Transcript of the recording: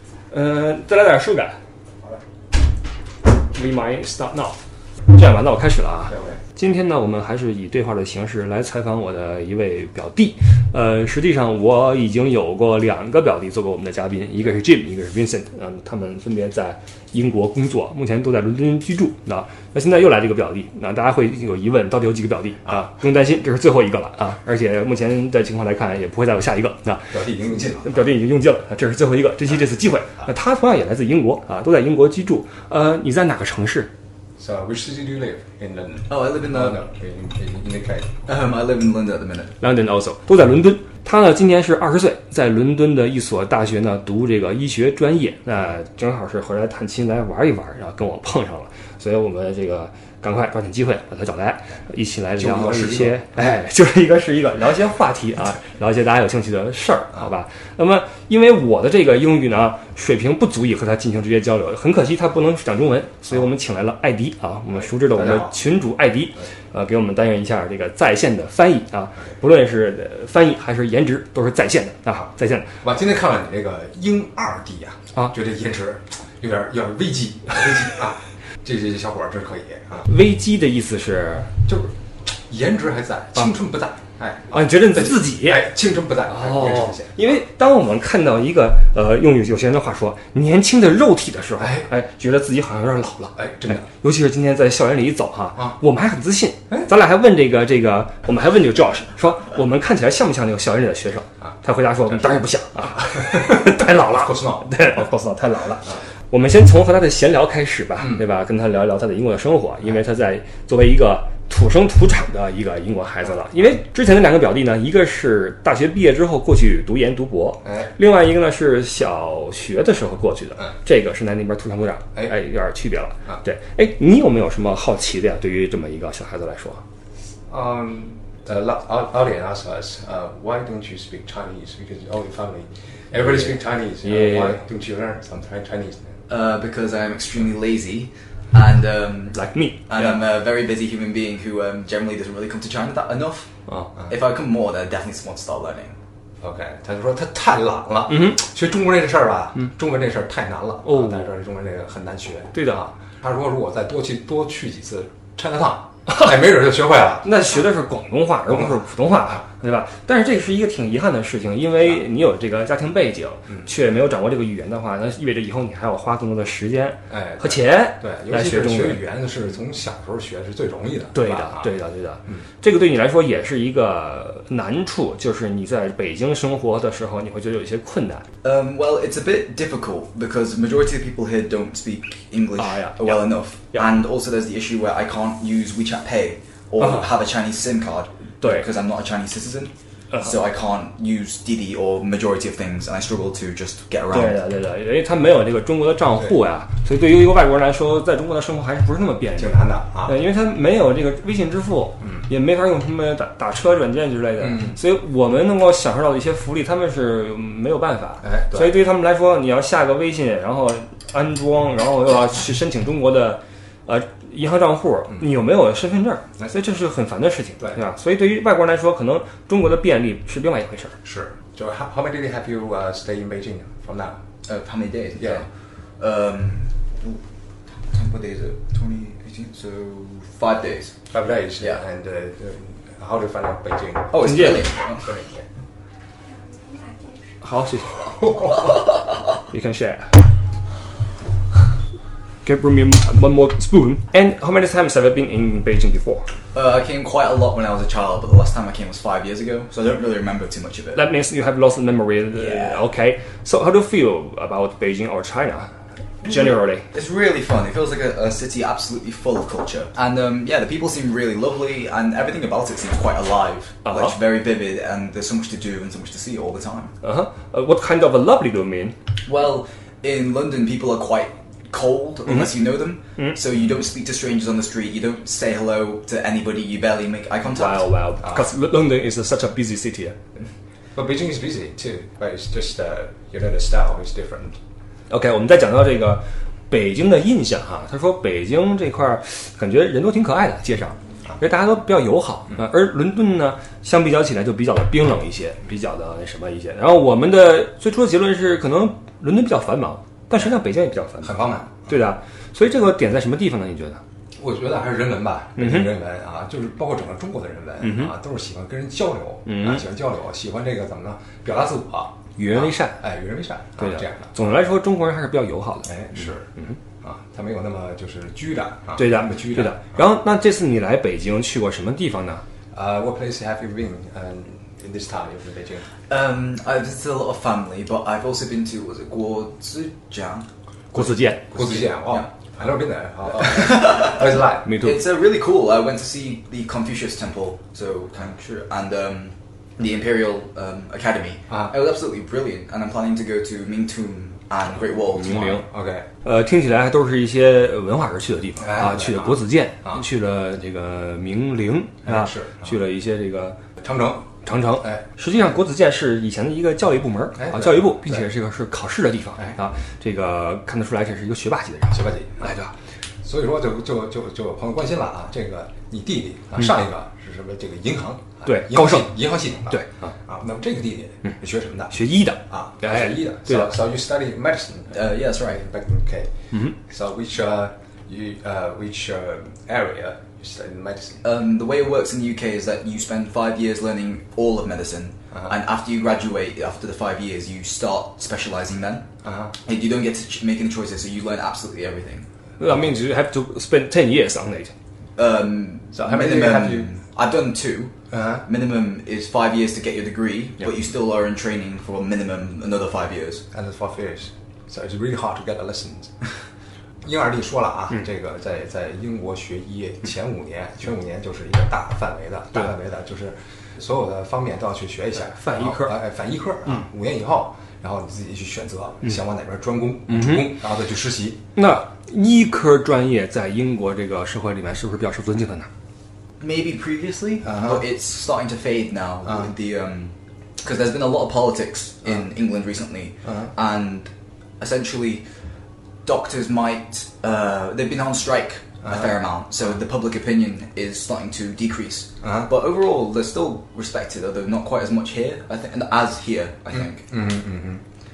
呃，再来点数感。We might stop now。这样吧，那我开始了啊。今天呢，我们还是以对话的形式来采访我的一位表弟。呃，实际上我已经有过两个表弟做过我们的嘉宾，一个是 Jim，一个是 Vincent。嗯，他们分别在英国工作，目前都在伦敦居住。那那现在又来这个表弟，那大家会有疑问，到底有几个表弟啊？不用担心，这是最后一个了啊！而且目前的情况来看，也不会再有下一个啊。表弟已经用尽了。表弟已经用尽了，啊这是最后一个，珍惜这次机会。那他同样也来自英国啊，都在英国居住。呃，你在哪个城市？ So, which city do you live in London? Oh, I live in No, uh, no, in, in, in the UK. um, I live in London at the minute. London also 都在伦敦。他呢，今年是二十岁，在伦敦的一所大学呢读这个医学专业。那正好是回来探亲来玩一玩，然后跟我碰上了，所以我们这个赶快抓紧机会把他找来，一起来聊就一个是一一个些，哎，就是一个是一个，聊一些话题啊，聊一些大家有兴趣的事儿，好吧？那么因为我的这个英语呢水平不足以和他进行直接交流，很可惜他不能讲中文，所以我们请来了艾迪啊，我们熟知的我们大家的好群主艾迪，呃，给我们担任一下这个在线的翻译啊，不论是呃翻译还是颜值，都是在线的啊，在线的。哇，今天看了你这个英二弟呀、啊觉得颜值有点有点危机，危机啊！ 这这这小伙儿真可以啊，危机的意思是就是颜值还在，青春不在，哎啊，你觉得你自己哦哎，青春不在，哎颜值不现。因为当我们看到一个呃，用有些人的话说，年轻的肉体的时候，哎哎，觉得自己好像有点老了，哎真的尤其是今天在校园里一走哈，啊我们还很自信，哎咱俩还问这个这个，我们还问这个 Josh 说，我们看起来像不像那个校园里的学生啊？他回答说，我们当然不像啊， 太 老了 Of course not 对，of course not，太老了。啊我们先从和他的闲聊开始嗯吧，对吧？跟他聊一聊他的英国的生啊活，因为他在作为一个土生土长的一个英国孩子了。因为之前的两个表弟呢，一个是大学毕业之后过去读研读博，哎，另外一个呢是小学的时候过去的嗯，这个是在那边土生土长，哎哎，有点区别了啊。对，哎，你有没有什么好奇的呀？对于这么一个小孩子来说， Um, the la- au- audience asked us, uh, why don't you speak Chinese? Because all your family, everybody speak Chinese. uh, Yeah. why don't you learn some Chi- Chinese? Uh, because I'm extremely lazy and um, Like me. and Yeah. I'm a very busy human being who um, generally doesn't really come to China that enough. Oh. If I come more, then I definitely want to start learning. OK，他就说他太懒了，嗯，学中国这事儿吧，中文这事儿太难了，嗯哦啊大家知道中文这个很难学，对的啊。他说如果再多去多去几次 China Town，哎，没准就学会了。那学的是广东话，而不是普通话，啊对吧？啊但是这是一个挺遗憾的事情，因为你有这个家庭背景，却没有掌握这个语言的话，那意味着以后你还要花更多的时间哎，和钱对，尤来其学是中学文语。言是从小时候学是最容易的，对是吧的，对，啊的，对的。这个对你来说也是一个难处，就是你在北京生活的时候，你会觉得有一些困难。 Um, well, it's a bit difficult because majority of people here don't speak English Ah, yeah, well enough, Yeah. and also there's the issue where I can't use WeChat Pay or Uh-huh. have a Chinese SIM card Right. because I'm not a Chinese citizen, Uh-huh. so I can't use Didi or majority of things, and I struggle to just get 对 around. 的，对的，因为他没有这个中国的账户呀，所以对于一个外国人来说，在中国的生活还是不是那么便利的挺。难的啊。对，因为他没有这个微信支付，嗯也没法用什么打打车软件之类的，所以我们能够享受到的一些福利，他们是没有办法。哎对所以对于他们来说，你要下个微信，然后安装，然后又要去申请中国的呃银行账户，你有没有身份证？嗯哎所以这是很烦的事情，对吧？所以对于外国人来说，可能中国的便利是另外一回事儿。是，就 how how many days have you uh, stay in Beijing from now？ Uh, how many days? Yeah. Um, ooh, what day is it? 2018, so five days. Five days. Yeah. And uh, how do you find out Beijing? Oh, it's Yeah. brilliant. sorry. 好，谢谢。you can share. Can you bring me one more spoon? And how many times have you been in Beijing before? Uh, I came quite a lot when I was a child, but the last time I came was five years ago, so I don't really remember too much of it. That means you have lost memory. uh, Yeah. Okay. So how do you feel about Beijing or China generally? It's really fun. It feels like a, a city absolutely full of culture. And um, yeah, the people seem really lovely, and everything about it seems quite alive. Uh-huh. Like, it's very vivid, and there's so much to do and so much to see all the time. Uh-huh. Uh, what kind of a lovely do you mean? Well, in London, people are quite cold unless you know them. So you don't speak to strangers on the street, you don't say hello to anybody, you barely make eye contact. Wow, wow. Because L- London is uh, such a busy city. But Beijing is busy too. But it's just uh, you know the style is different. OK，我们再讲到这个北京的印象哈、他说北京这块儿感觉人都挺可爱的，街上。因啊为大家都比较友好。嗯呃而伦敦呢，相比较起来就比较的冰冷一些，比较的那什么一些。然后我们的最初的结论是，可能伦敦比较繁忙，但实际上北京也比较繁忙，很方便。对的。所以这个点在什么地方呢？你觉得？我觉得还是人文吧，嗯北京人文啊，就是包括整个中国的人文啊，都是喜欢跟人交流啊，喜欢交流，喜欢这个怎么呢？表达自我，嗯与人为善啊哎，与人为善，啊对的。这样的，总的来说，中国人还是比较友好的。哎，是，啊，他没有那么就是拘着啊，对的那么，拘对着的。然后，那这次你来北京去过什么地方呢？ Uh, what place have you been um, in this time of Beijing? Um, I visited a lot of family, but I've also been to was it Guozhang? 国子监，国子监， Yeah. wow. 哦 I've never been there. Oh, oh. Where's it like? 没错。 It's uh, really cool. I went to see the Confucius Temple, so Kanchu, and um, the Imperial um, Academy. Ah. It was absolutely brilliant, and I'm planning to go to Ming Tomb and Great Wall tomorrow. Okay. 呃，听起来都是一些文化人去的地方哎啊，对去了啊国子监，啊去了这个明陵啊，哎是啊去了一些这个长城。长城。哎，实际上国子监是以前的一个教育部门儿哎啊，对教育部，并对且这个是考试的地方哎啊，这个看得出来这是一个学霸级的人。学霸级哎，对吧？所以说就就就就有朋友关心了啊，这个你弟弟啊，上一个是什么？这个银行啊嗯对银行高盛系银行系统的对啊嗯啊啊，那么这个弟弟是学什么的学医的啊？哎学医的，对的嗯 So so you study medicine? 呃 Uh, yeah, that's right. Back in K. So which uh you uh which uh, area you study medicine? 呃 Um, the way it works in the UK is that you spend five years learning all of medicine, Uh-huh. and after you graduate, after the five years, you start specialising then. Uh-huh. And you don't get to ch- make any choices, so you learn absolutely everything. I mean, you have to spend ten years on it. Um, So how many do you have you- I've done 2 Uh-huh. Minimum is five years to get your degree, but you still are in training for a minimum another five years. and it's for fish. So it's really hard to get the lessons. 英二弟说了啊，嗯这个在在英国学医前五年，前五年就是一个大范围的、大范围的，就是所有的方面都要去学一下。反医科嗯然后哎，反医科啊，五年以后，然后你自己去选择想往哪边专攻、主嗯攻，然后再去实习。那医科专业在英国这个社会里面是不是比较受尊敬的呢？ Maybe previously, Uh-huh. but it's starting to fade now with the because there's been a lot of politics in England recently, Uh-huh. and essentially, doctors might uh, they've been on strike a fair amount, so the public opinion is starting to decrease. Uh-huh. But overall, they're still respected, although not quite as much here. I think as here, I think. 嗯